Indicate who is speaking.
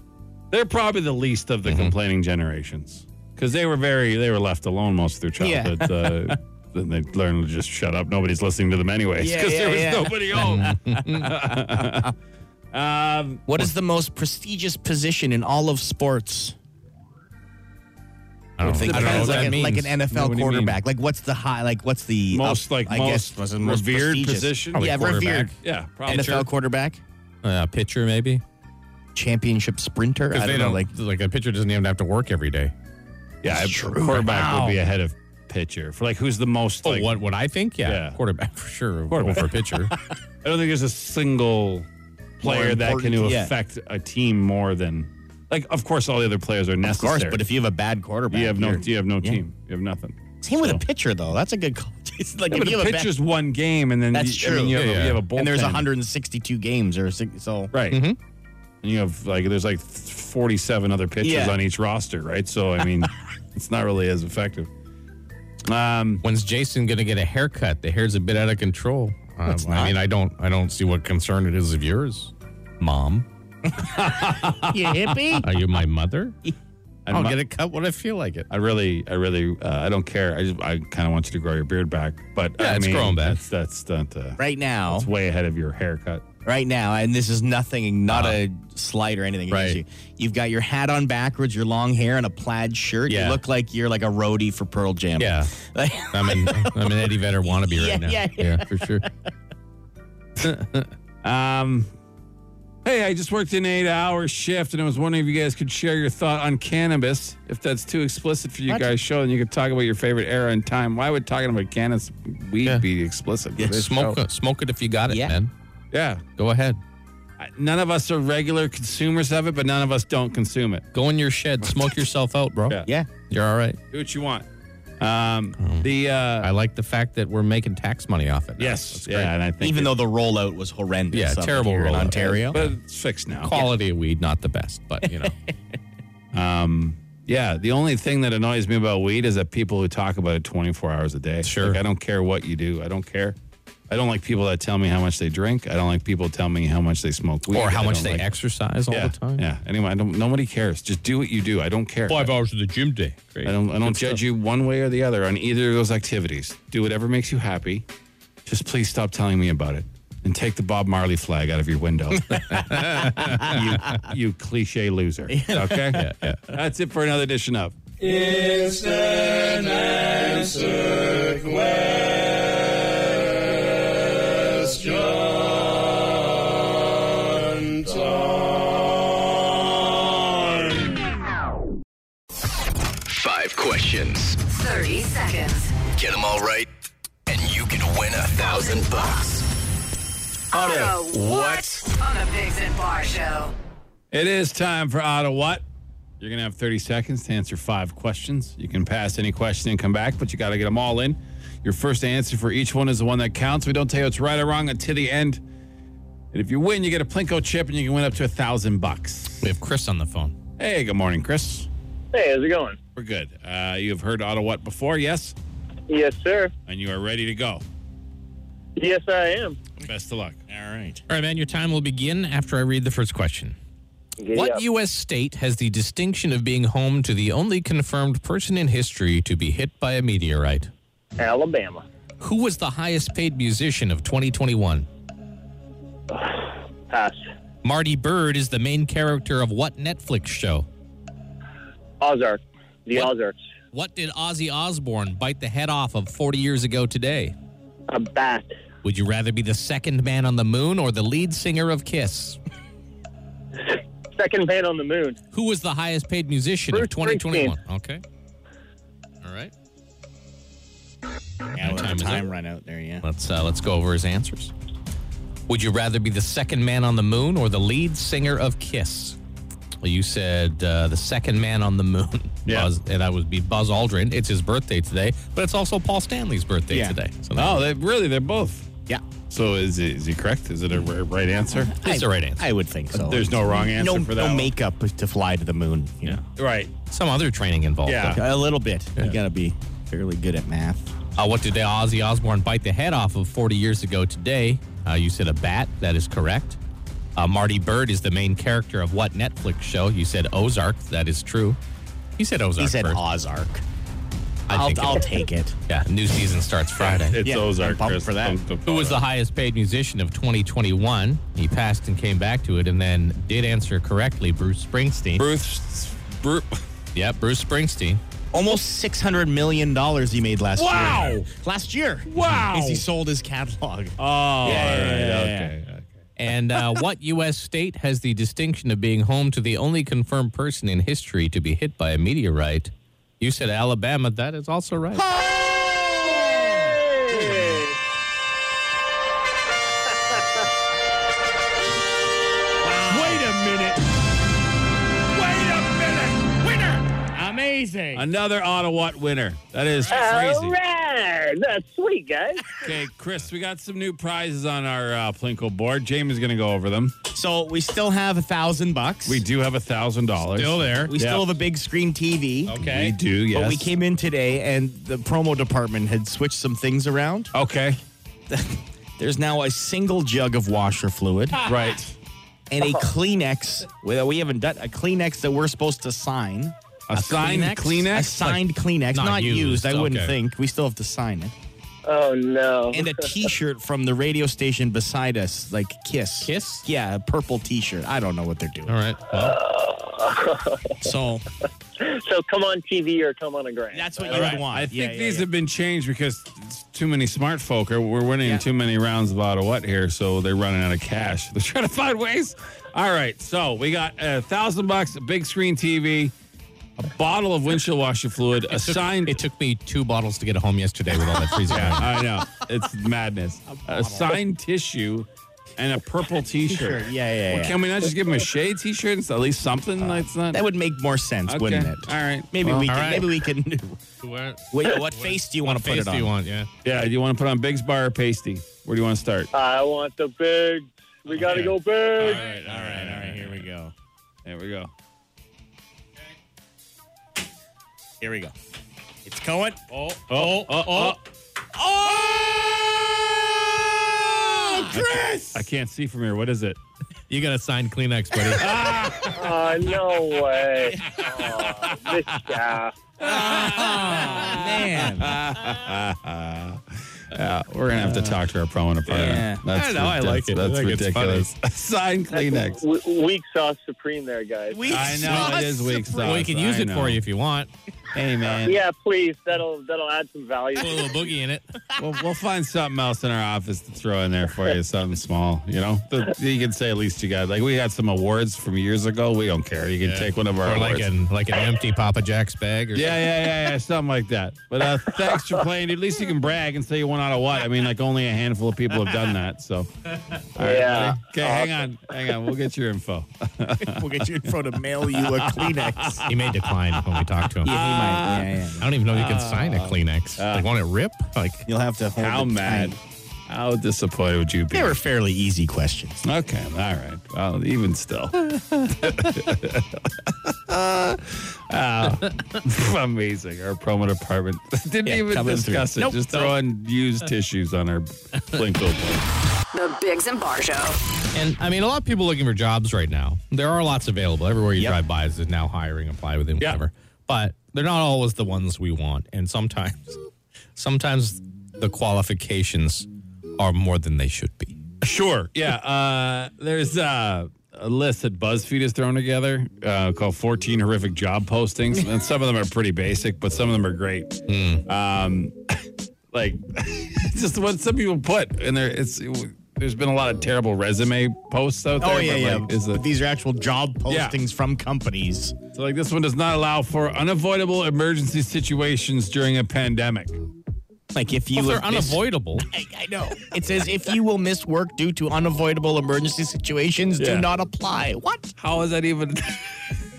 Speaker 1: They're probably the least of the
Speaker 2: Mm-hmm.
Speaker 1: complaining generations because they were very they were left alone most of their
Speaker 2: Yeah.
Speaker 1: childhood. Uh, then they learned to just shut up. Nobody's listening to them anyways
Speaker 2: Yeah,
Speaker 1: because
Speaker 2: yeah,
Speaker 1: there was
Speaker 2: yeah. Mm-hmm.
Speaker 1: nobody home. um,
Speaker 2: What is the most prestigious position in all of sports?
Speaker 3: I don't, think, I don't know what
Speaker 2: Depends,
Speaker 3: that
Speaker 2: like, a-
Speaker 3: means.
Speaker 2: like an NFL
Speaker 1: What do you mean?
Speaker 2: quarterback. Like what's the high? Like what's the
Speaker 1: most
Speaker 2: up-
Speaker 1: like
Speaker 2: I
Speaker 1: most,
Speaker 2: guess, was the most
Speaker 1: revered
Speaker 2: prestigious? Oh,
Speaker 1: position.
Speaker 3: Probably
Speaker 2: yeah,
Speaker 3: quarterback.
Speaker 2: revered
Speaker 1: yeah, probably.
Speaker 2: NFL quarterback,
Speaker 3: uh, pitcher, maybe?
Speaker 2: championship sprinter. I
Speaker 3: Because
Speaker 2: don't,
Speaker 3: they
Speaker 2: know.
Speaker 3: don't,
Speaker 2: Like
Speaker 3: like, like a pitcher doesn't even have to work every day.
Speaker 1: Yeah,
Speaker 2: It's true.
Speaker 1: quarterback would be ahead of pitcher for like who's the most
Speaker 3: Oh,
Speaker 1: like
Speaker 3: what what I think? Yeah,
Speaker 1: Yeah.
Speaker 3: quarterback for sure.
Speaker 1: Quarterback.
Speaker 3: Quarterback for pitcher.
Speaker 1: I don't think there's a single player that can
Speaker 2: important, yeah.
Speaker 1: affect a team more than like of course all the other players are
Speaker 2: Of
Speaker 1: necessary.
Speaker 2: course, but if you have a bad quarterback,
Speaker 1: you have no
Speaker 2: you're-
Speaker 1: you have no team. You have nothing.
Speaker 2: Same with a pitcher though. That's a good call. It's like
Speaker 1: Yeah,
Speaker 2: if
Speaker 1: but
Speaker 2: you
Speaker 1: a
Speaker 2: have a bad-
Speaker 1: pitcher's one game and then
Speaker 2: That's
Speaker 1: you, I mean,
Speaker 2: true.
Speaker 1: you, have
Speaker 3: Yeah,
Speaker 1: a,
Speaker 3: yeah.
Speaker 1: you have a bullpen.
Speaker 2: and there's 162 games or six, so
Speaker 1: Right. And you have like there's like 47 other pitchers
Speaker 2: Yeah.
Speaker 1: on each roster, right? So I mean, it's not really as effective. Um,
Speaker 3: When's Jason gonna get a haircut? The hair's a bit out of control. Um, I mean, I don't I don't see what concern it is of yours, Mom.
Speaker 2: you hippie.
Speaker 3: Are you my mother?
Speaker 1: I,
Speaker 3: I'll
Speaker 1: mu-
Speaker 3: get a cut when I feel like it.
Speaker 1: I really, I really, uh, I don't care. I just, I kind of want you to grow your beard back, but
Speaker 3: Yeah,
Speaker 1: I
Speaker 3: it's
Speaker 1: mean,
Speaker 3: growing back.
Speaker 1: That's that's not, uh,
Speaker 2: Right now,
Speaker 1: It's way ahead of your haircut.
Speaker 2: right now, and this is nothing, not a slight or anything against
Speaker 3: Uh-huh. Right.
Speaker 2: you. You've got your hat on backwards, your long hair, and a plaid shirt.
Speaker 3: Yeah.
Speaker 2: You look like you're like a roadie for Pearl Jam.
Speaker 3: Yeah, Uh,
Speaker 2: Like-
Speaker 3: I'm an I'm an Eddie Vedder wannabe
Speaker 2: Yeah,
Speaker 3: right now.
Speaker 2: yeah,
Speaker 3: for sure.
Speaker 1: Um, hey, I just worked an eight-hour shift, and I was wondering if you guys could share your thought on cannabis. If that's too explicit for you guys' show, then you could talk about your favorite era and time. Why would talking about cannabis weed be explicit? for this
Speaker 3: Smoke
Speaker 1: show?
Speaker 3: it, smoke it if you got it,
Speaker 2: Yeah.
Speaker 3: man.
Speaker 1: Yeah,
Speaker 3: Go ahead.
Speaker 1: I- none of us are regular consumers of it, but none of us don't consume it.
Speaker 3: Go in your shed. Smoke yourself out, bro.
Speaker 1: Yeah.
Speaker 2: yeah.
Speaker 3: You're all right.
Speaker 1: Do what you want. Um,
Speaker 3: Oh.
Speaker 1: the uh,
Speaker 3: I like the fact that we're making tax money off it. now. That's
Speaker 1: yes,
Speaker 3: great.
Speaker 1: yeah, and I think
Speaker 2: Even
Speaker 1: it-
Speaker 2: though the rollout was horrendous.
Speaker 3: Yeah,
Speaker 2: up
Speaker 3: terrible
Speaker 2: here in
Speaker 3: rollout.
Speaker 2: Ontario.
Speaker 1: but it's fixed now.
Speaker 3: Quality of weed, not the best, but you know.
Speaker 1: Yeah, the only thing that annoys me about weed is that people who talk about it 24 hours a day.
Speaker 3: Sure.
Speaker 1: Like, I don't care what you do. I don't care. I don't like people that tell me how much they drink. I don't like people tell me how much they smoke weed.
Speaker 3: or
Speaker 1: I
Speaker 3: how much
Speaker 1: don't
Speaker 3: they
Speaker 1: like-
Speaker 3: exercise all
Speaker 1: yeah,
Speaker 3: the time.
Speaker 1: Yeah. Anyway, I don't, nobody cares. Just do what you do. I don't care.
Speaker 3: hours of the gym day. Great.
Speaker 1: I don't. I don't judge you one way or the other on either of those activities. Do whatever makes you happy. Just please stop telling me about it and take the Bob Marley flag out of your window. you, you cliche loser. Okay. That's it for another edition of.
Speaker 4: Five questions.
Speaker 5: 30 seconds.
Speaker 4: Get them all right, and you can win a thousand bucks. On a what?
Speaker 5: On the Bigs and Bar Show.
Speaker 1: It is time for Auto What. You're going to have 30 seconds to answer five questions. You can pass any question and come back, but you got to get them all in. Your first answer for each one is the one that counts. We don't tell you it's right or wrong until the end. And if you win, you get a Plinko chip and you can win up to a thousand bucks.
Speaker 3: We have Chris on the phone.
Speaker 1: Hey, good morning, Chris.
Speaker 6: Hey, how's it going?
Speaker 1: We're good. Uh, you have heard Auto What before, yes?
Speaker 6: Yes, sir.
Speaker 1: And you are ready to go.
Speaker 6: Yes, I am.
Speaker 1: Best of luck.
Speaker 2: All right.
Speaker 3: All right, man, your time will begin after I read the first question.
Speaker 6: Giddy
Speaker 3: What
Speaker 6: up.
Speaker 3: U.S. state has the distinction of being home to the only confirmed person in history to be hit by a meteorite?
Speaker 6: Alabama.
Speaker 3: Who was the highest paid musician of 2021?
Speaker 6: Pass.
Speaker 3: Marty Bird is the main character of what Netflix show?
Speaker 6: Ozark. The
Speaker 3: What?
Speaker 6: Ozarks.
Speaker 3: What did Ozzy Osbourne bite the head off of 40 years ago today?
Speaker 6: A bat.
Speaker 3: Would you rather be the second man on the moon or the lead singer of Kiss?
Speaker 6: Second man on the moon.
Speaker 3: Who was the highest paid musician of
Speaker 6: Bruce
Speaker 3: 2021? Okay. All right.
Speaker 2: Yeah,
Speaker 3: time
Speaker 2: time,
Speaker 3: is
Speaker 2: time
Speaker 3: up.
Speaker 2: run out there. Yeah.
Speaker 3: Let's uh, let's go over his answers. Would you rather be the second man on the moon or the lead singer of Kiss? Well, you said uh, the second man on the moon.
Speaker 1: Yeah.
Speaker 3: Buzz, and that would be Buzz Aldrin. It's his birthday today, but it's also Paul Stanley's birthday
Speaker 2: Yeah.
Speaker 3: today. So
Speaker 1: Oh, they, really? They're both.
Speaker 2: Yeah.
Speaker 1: So is it, is it correct? Is it a r- right answer?
Speaker 3: that's the right answer.
Speaker 2: I would think so.
Speaker 1: There's no wrong answer
Speaker 2: no,
Speaker 1: for that.
Speaker 2: no
Speaker 1: one.
Speaker 2: makeup to fly to the moon. You know?
Speaker 1: Right.
Speaker 3: Some other training involved.
Speaker 1: Yeah.
Speaker 2: A little bit. You gotta be fairly good at math.
Speaker 3: Uh, what did Ozzy Osbourne bite the head off of 40 years ago today? Uh, you said a bat. That is correct. Uh, Marty Bird is the main character of what Netflix show? You said Ozark. That is true. You said Ozark.
Speaker 2: He said
Speaker 3: first.
Speaker 2: Ozark.
Speaker 3: I
Speaker 2: I'll,
Speaker 3: think it
Speaker 2: I'll
Speaker 3: is.
Speaker 2: take it.
Speaker 3: Yeah, new season starts Friday.
Speaker 1: It's
Speaker 2: Yeah,
Speaker 1: Ozark,
Speaker 2: I'm pumped
Speaker 1: Chris.
Speaker 2: for that.
Speaker 1: Don't- don't
Speaker 3: Who was the
Speaker 1: bother.
Speaker 3: highest paid musician of 2021? He passed and came back to it and then did answer correctly Bruce Springsteen.
Speaker 1: Bruce? Bruce.
Speaker 3: Yep, Bruce Springsteen.
Speaker 2: Almost six hundred million dollars he made last year. Wow! Last year.
Speaker 1: Wow.
Speaker 2: Because he sold his catalog.
Speaker 1: Oh, all right.
Speaker 2: yeah, yeah,
Speaker 1: okay. okay.
Speaker 3: And uh, what U.S. state has the distinction of being home to the only confirmed person in history to be hit by a meteorite? You said Alabama. That is also right.
Speaker 7: amazing.
Speaker 1: Another Ottawa winner. That is
Speaker 6: All
Speaker 1: crazy.
Speaker 6: right. That's sweet, guys.
Speaker 1: Okay, Chris, we got some new prizes on our uh, Plinko board. Jamie's going to go over them.
Speaker 2: So we still have a thousand bucks.
Speaker 1: We do have a thousand dollars.
Speaker 3: Still there.
Speaker 2: We
Speaker 1: Yeah.
Speaker 2: still have a big screen TV.
Speaker 1: We
Speaker 3: Okay.
Speaker 1: do. Yes.
Speaker 2: But we came in today and the promo department had switched some things around.
Speaker 1: Okay.
Speaker 2: There's now a single jug of washer fluid
Speaker 1: Right.
Speaker 2: and a Kleenex. Well, we haven't done a Kleenex that we're supposed to sign.
Speaker 1: A, signed Kleenex.
Speaker 2: A signed Kleenex.
Speaker 3: not
Speaker 2: Not, used,
Speaker 3: used,
Speaker 2: I wouldn't
Speaker 3: okay.
Speaker 2: think. We still have to sign it.
Speaker 6: Oh, no.
Speaker 2: And a t shirt from the radio station beside us, like Kiss.
Speaker 3: Kiss?
Speaker 2: Yeah, a purple t shirt. I don't know what they're doing.
Speaker 3: All right. Well,
Speaker 2: So
Speaker 6: So come on TV or come on a Uh, grant.
Speaker 2: that's what
Speaker 6: All
Speaker 2: you
Speaker 6: right.
Speaker 2: would want.
Speaker 1: I think
Speaker 2: Yeah, yeah,
Speaker 1: these
Speaker 2: yeah.
Speaker 1: have been changed because it's too many smart folk are we're winning too many rounds of auto what here, so they're running out of cash. They're trying to find ways. All right, so we got a thousand bucks, a big screen TV, a bottle of windshield washer fluid, a signed.
Speaker 3: it took me two bottles to get home yesterday with all that freezer.
Speaker 1: yeah, I know it's madness. A, signed tissue and a purple T-shirt.
Speaker 2: Sure, Yeah, yeah, yeah.
Speaker 1: Well, can we not just give him a shade T-shirt? It's at least something that's not.
Speaker 2: that would make more sense,
Speaker 1: Okay.
Speaker 2: wouldn't it?
Speaker 1: All right.
Speaker 2: Maybe
Speaker 1: Well,
Speaker 2: we
Speaker 1: all
Speaker 2: can.
Speaker 1: right.
Speaker 2: Maybe we can. Wait, what face do you want to put
Speaker 3: Face
Speaker 2: it on?
Speaker 3: do you want? Yeah.
Speaker 1: Yeah. Do you want to put on Biggs bar or pasty? Where do you want to start?
Speaker 6: I want the big. We got to go
Speaker 1: All
Speaker 6: big.
Speaker 1: right. All right. All right. Here we
Speaker 2: go.
Speaker 1: There we go.
Speaker 2: Here we go. It's Cohen.
Speaker 1: Oh, oh, oh, oh. Chris! I can't see from here. What is it?
Speaker 3: You got a signed Kleenex, buddy.
Speaker 1: Ah!
Speaker 6: Oh, no way. Oh, this guy.
Speaker 2: Man.
Speaker 1: Uh, we're gonna have to talk to our promo department.
Speaker 2: Yeah.
Speaker 1: That's
Speaker 3: I know, I like
Speaker 1: ridiculous.
Speaker 3: it. I think it's
Speaker 1: That's ridiculous. Sign Kleenex.
Speaker 6: W- weak sauce supreme there, guys.
Speaker 2: We
Speaker 1: I know it is weak sauce.
Speaker 3: well, we can use
Speaker 1: I
Speaker 3: it for
Speaker 1: know.
Speaker 3: you if you want.
Speaker 1: Hey man,
Speaker 6: Yeah, please. That'll that'll add some value.
Speaker 3: Put a little boogie in it.
Speaker 1: we'll, we'll find something else in our office to throw in there for you. Something small, you know. The- you can say at least you got like we got some awards from years ago. We don't care. You can take one of our
Speaker 3: Or
Speaker 1: awards.
Speaker 3: like an like an empty Papa Jack's bag or
Speaker 1: Yeah, yeah, yeah, yeah, something like that. But uh, thanks for playing. At least you can brag and say you won out of what. I mean, like only a handful of people have done that. So,
Speaker 6: yeah.
Speaker 1: okay, hang on, hang on. We'll get your info.
Speaker 2: We'll get you in front of mail you a Kleenex.
Speaker 3: He may decline when we talk to him.
Speaker 2: yeah, yeah.
Speaker 3: I don't even know if you can sign
Speaker 1: Uh,
Speaker 3: a Kleenex. like, want it rip? Like,
Speaker 2: You'll have to hold
Speaker 1: How
Speaker 2: it
Speaker 1: mad?
Speaker 2: tight.
Speaker 1: How disappointed would you be?
Speaker 2: They were fairly easy questions.
Speaker 1: Okay, all right. Well, even still. Oh. Wow. amazing. Our promo department didn't even
Speaker 2: coming through.
Speaker 1: discuss it.
Speaker 2: Nope.
Speaker 1: Just throwing used tissues on our Blinko board.
Speaker 5: The Bigs and Bar Show.
Speaker 3: and I mean, a lot of people looking for jobs right now. There are lots available. Everywhere you
Speaker 2: Yep.
Speaker 3: drive by is now hiring, apply with them,
Speaker 1: Yeah.
Speaker 3: whatever. But they're not always the ones we want. And sometimes, sometimes the qualifications are more than they should be.
Speaker 1: Sure. Yeah. Uh, there's uh, a list that BuzzFeed has thrown together uh, called 14 horrific job postings, and some of them are pretty basic, but some of them are great.
Speaker 3: Hmm.
Speaker 1: Um, like just what some people put in there. It's there's been a lot of terrible resume posts out there.
Speaker 2: Oh yeah,
Speaker 1: but,
Speaker 2: yeah.
Speaker 1: Like, is
Speaker 2: but
Speaker 1: it,
Speaker 2: these are actual job
Speaker 1: Yeah.
Speaker 2: postings from companies.
Speaker 1: so like this one does not allow for unavoidable emergency situations during a pandemic.
Speaker 2: Like if you
Speaker 3: Well, they're
Speaker 2: have missed-
Speaker 3: unavoidable.
Speaker 2: I, I know. It says if you will miss work due to unavoidable emergency situations,
Speaker 1: Yeah.
Speaker 2: do not apply. What?
Speaker 1: How is that even